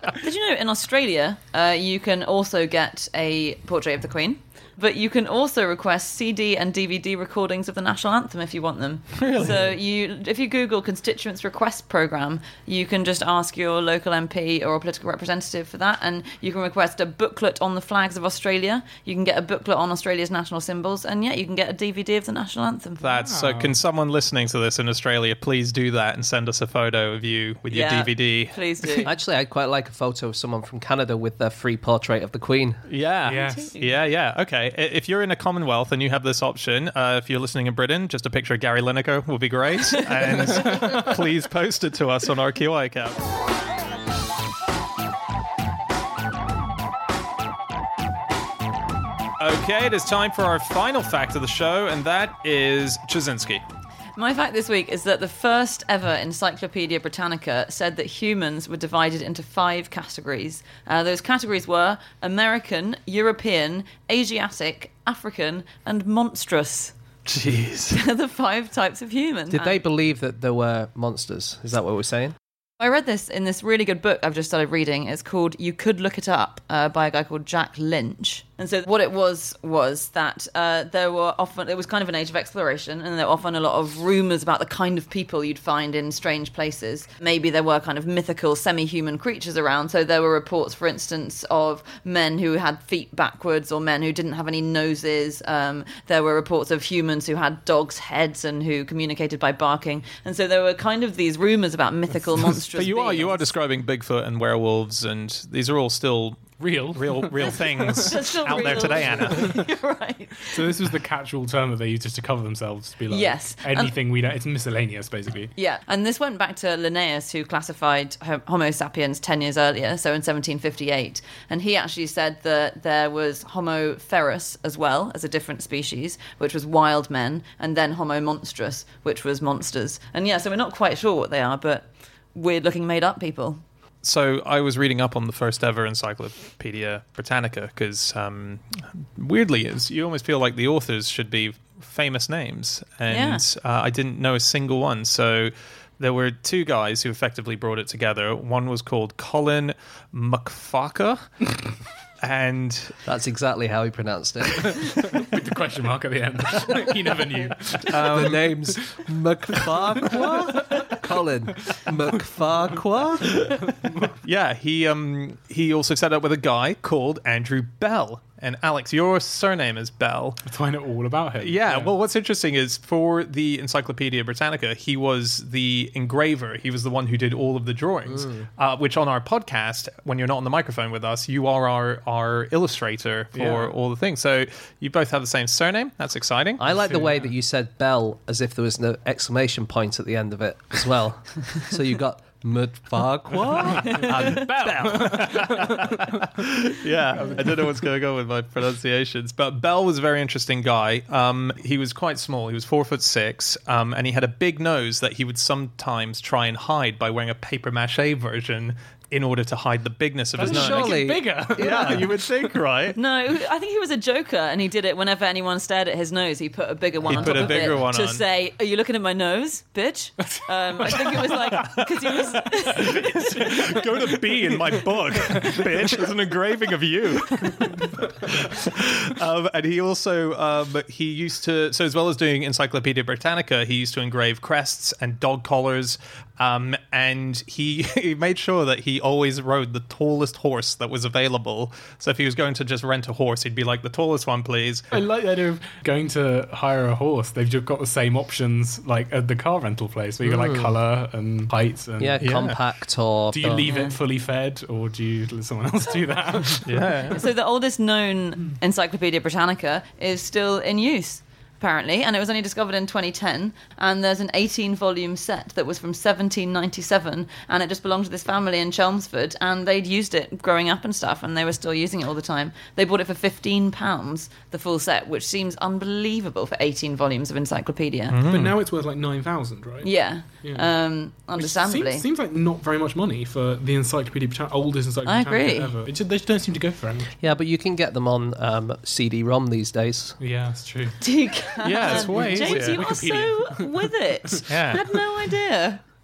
Did you know in Australia uh, you can also get a portrait of the Queen? But you can also request CD and DVD recordings of the national anthem if you want them. Really? So you, if you Google constituents request program, you can just ask your local MP or a political representative for that, and you can request a booklet on the flags of Australia. You can get a booklet on Australia's national symbols, and yeah, you can get a DVD of the national anthem. That's so. Can someone listening to this in Australia please do that and send us a photo of you with your Yeah, DVD? Please do. Actually, I'd quite like a photo of someone from Canada with their free portrait of the Queen. Yeah. Yes. Yeah, yeah. Okay. If you're in a Commonwealth and you have this option, uh, if you're listening in Britain, just a picture of Gary Lineker will be great. And please post it to us on our QI account. Okay, it is time for our final fact of the show, and that is Ptaszynski. My fact this week is that the first ever Encyclopedia Britannica said that humans were divided into five categories. Uh, those categories were American, European, Asiatic, African, and monstrous. Jeez. They're the five types of humans. Did they believe that there were monsters? Is that what we're saying? I read this in this really good book I've just started reading. It's called You Could Look It Up uh, by a guy called Jack Lynch. And so what it was was that uh, there were often, it was kind of an age of exploration, and there were often a lot of rumours about the kind of people you'd find in strange places. Maybe there were kind of mythical, semi human creatures around. So there were reports, for instance, of men who had feet backwards or men who didn't have any noses. Um, there were reports of humans who had dogs' heads and who communicated by barking. And so there were kind of these rumours about mythical monsters. But you are you are describing Bigfoot and werewolves, and these are all still Real. real real things They're still out there today, Anna. You're right. So this was the catch-all term that they used just to cover themselves to be like Yes. And- anything we don't. It's miscellaneous basically. Yeah, and this went back to Linnaeus, who classified Homo sapiens 10 years earlier, so in 1758. And he actually said that there was Homo ferus as well, as a different species, which was wild men, and then Homo monstrous, which was monsters. And yeah, so we're not quite sure what they are, but weird looking made up people. So I was reading up on the first ever Encyclopedia Britannica because, um, weirdly, is you almost feel like the authors should be famous names, and uh, I didn't know a single one. So there were two guys who effectively brought it together. One was called Colin McFarker, and That's exactly how he pronounced it. With the question mark at the end. he never knew. the name's McFarquhar? Colin McFarquhar? yeah, he um he also set up with a guy called Andrew Bell. And Alex, your surname is Bell. Find out all about him. Yeah, well, what's interesting is for the Encyclopedia Britannica, he was the engraver. He was the one who did all of the drawings. Uh, which on our podcast, when you're not on the microphone with us, you are our our illustrator for Yeah. all the things. So you both have the same surname. That's exciting. I like the way that you said Bell as if there was no exclamation point at the end of it as well. so you got McFarquhar and Bell. yeah, I don't know what's going on with my pronunciations, but Bell was a very interesting guy. Um, he was quite small. He was four foot six, um, and he had a big nose that he would sometimes try and hide by wearing a paper mache version in order to hide the bigness of his nose. surely- bigger. Yeah, you would think, right? No, I think he was a joker, and he did it whenever anyone stared at his nose. He put a bigger one He on put top a of bigger it one to on. say, "Are you looking at my nose, bitch?" Um, I think it was like because he was Go to B in my book, bitch. There's an engraving of you. um, and he also um, he used to so as well as doing Encyclopedia Britannica, he used to engrave crests and dog collars. Um, and he, he made sure that he always rode the tallest horse that was available. So if he was going to just rent a horse, he'd be like, "The tallest one, please." I like the idea of going to hire a horse. They've just got the same options like at the car rental place, where you got like color and height. And Yeah, Yeah. compact or. Do you leave it fully fed, or do you let someone else do that? Yeah. so the oldest known Encyclopedia Britannica is still in use. Apparently, and it was only discovered in 2010. And there's an 18 volume set that was from 1797, and it just belonged to this family in Chelmsford, and they'd used it growing up and stuff, and they were still using it all the time. They bought it for 15 pounds, the full set, which seems unbelievable for 18 volumes of encyclopedia. But now it's worth like 9,000, right? Yeah, Yeah. Um, Which understandably. Seems, seems like not very much money for the Encyclopedia Britannica, oldest Encyclopedia I agree. ever. It just, they just don't seem to go for it. Yeah, but you can get them on um, CD-ROM these days. Yeah, that's true. You can. Yeah, it's way James, easier. you are so with it. Yeah. I had no idea.